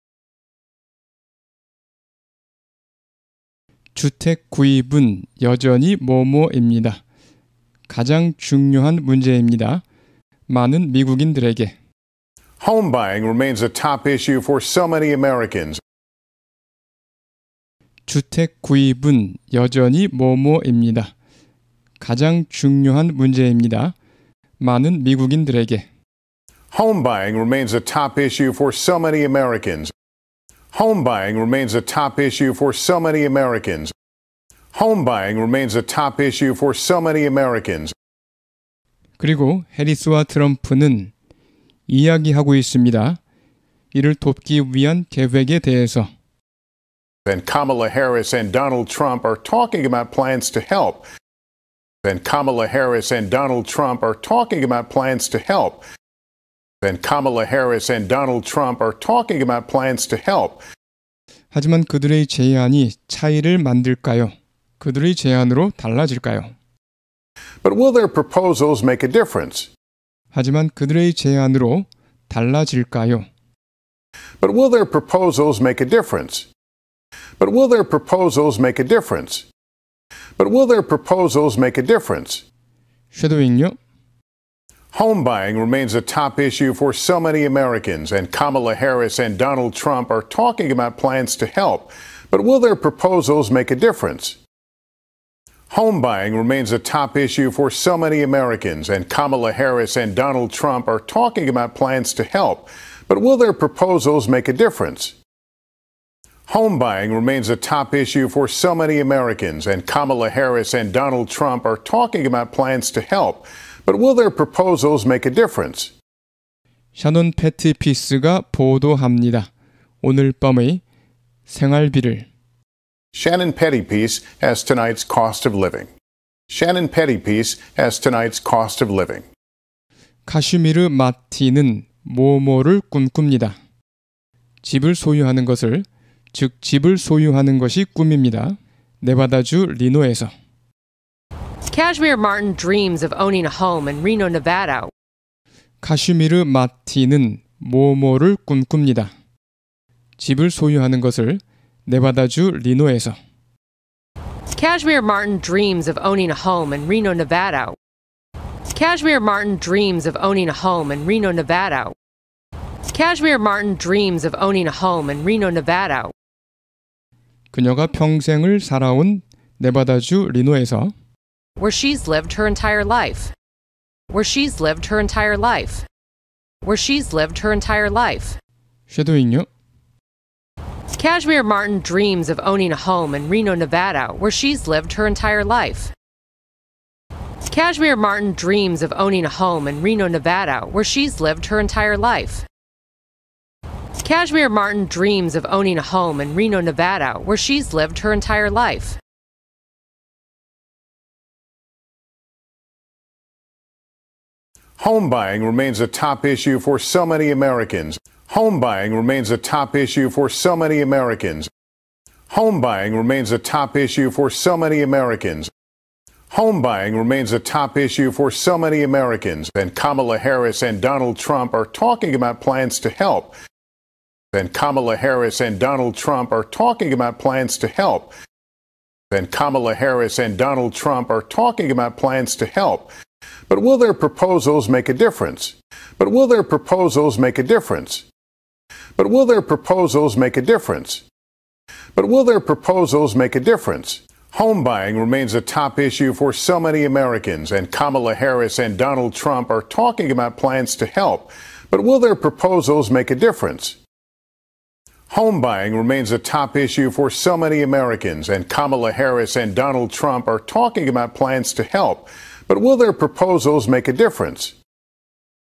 주택 구입은 여전히 뭐뭐입니다. 가장 중요한 문제입니다. 많은 미국인들에게 Home buying remains a top issue for so many Americans. 주택 구입은 여전히 뭐뭐입니다. 가장 중요한 문제입니다. 많은 미국인들에게 Home buying remains a top issue for so many Americans. Home buying remains a top issue for so many Americans. Home buying remains a top issue for so many Americans. 그리고 해리스와 트럼프는 이야기하고 있습니다. 이를 돕기 위한 계획에 대해서 And Kamala Harris and Donald Trump are talking about plans to help. Then Kamala Harris and Donald Trump are talking about plans to help. Then Kamala Harris and Donald Trump are talking about plans to help. 하지만 그들의 제안이 차이를 만들까요? 그들의 제안으로 달라질까요? But will their proposals make a difference? 하지만 그들의 제안으로 달라질까요? But will their proposals make a difference? But will their proposals make a difference? But will their proposals make a difference? Home buying remains a top issue for so many Americans, and Kamala Harris and Donald Trump are talking about plans to help. But will their proposals make a difference? Home buying remains a top issue for so many Americans, and Kamala Harris and Donald Trump are talking about plans to help. But will their proposals make a difference? Home buying remains a top issue for so many Americans, and Kamala Harris and Donald Trump are talking about plans to help. But will their proposals make a difference? Shannon 패티 보도합니다. 오늘 밤의 생활비를 Shannon Pettypiece has tonight's cost of living. Shannon Pettypiece has tonight's cost of living. 카슈미르 마티는 뭐뭐를 꿈꿉니다. 집을 소유하는 것을 즉 집을 소유하는 것이 꿈입니다. 네바다주 리노에서 Kashmir Martin dreams of owning a home in Reno, Nevada. 카슈미르 마티는 모모를 꿈꿉니다. 집을 소유하는 것을 네바다주 리노에서 Kashmir Martin dreams of owning a home in Reno, Nevada. Kashmir Martin dreams of owning a home in Reno, Nevada. Kashmir Martin dreams of owning a home in Reno, Nevada. 그녀가 평생을 살아온 네바다주 리노에서 where she's lived her entire life where she's lived her entire life where she's lived her entire life 쉐도잉요 Kashmir Martin dreams of owning a home in Reno, Nevada, where she's lived her entire life. Kashmir Martin dreams of owning a home in Reno, Nevada, where she's lived her entire life. Kashmir Martin dreams of owning a home in Reno, Nevada, where she's lived her entire life. Home buying remains a top issue for so many Americans. Home buying remains a top issue for so many Americans. Home buying remains a top issue for so many Americans. Home buying remains a top issue for so many Americans, and Kamala Harris and Donald Trump are talking about plans to help. And Kamala Harris and Donald Trump are talking about plans to help. And Kamala Harris and Donald Trump are talking about plans to help. But will their proposals make a difference? But will their proposals make a difference? But will their proposals make a difference? But will their proposals make a difference? Home buying remains a top issue for so many Americans, and Kamala Harris and Donald Trump are talking about plans to help. But will their proposals make a difference? Home buying remains a top issue for so many Americans, and Kamala Harris and Donald Trump are talking about plans to help. But will their proposals make a difference?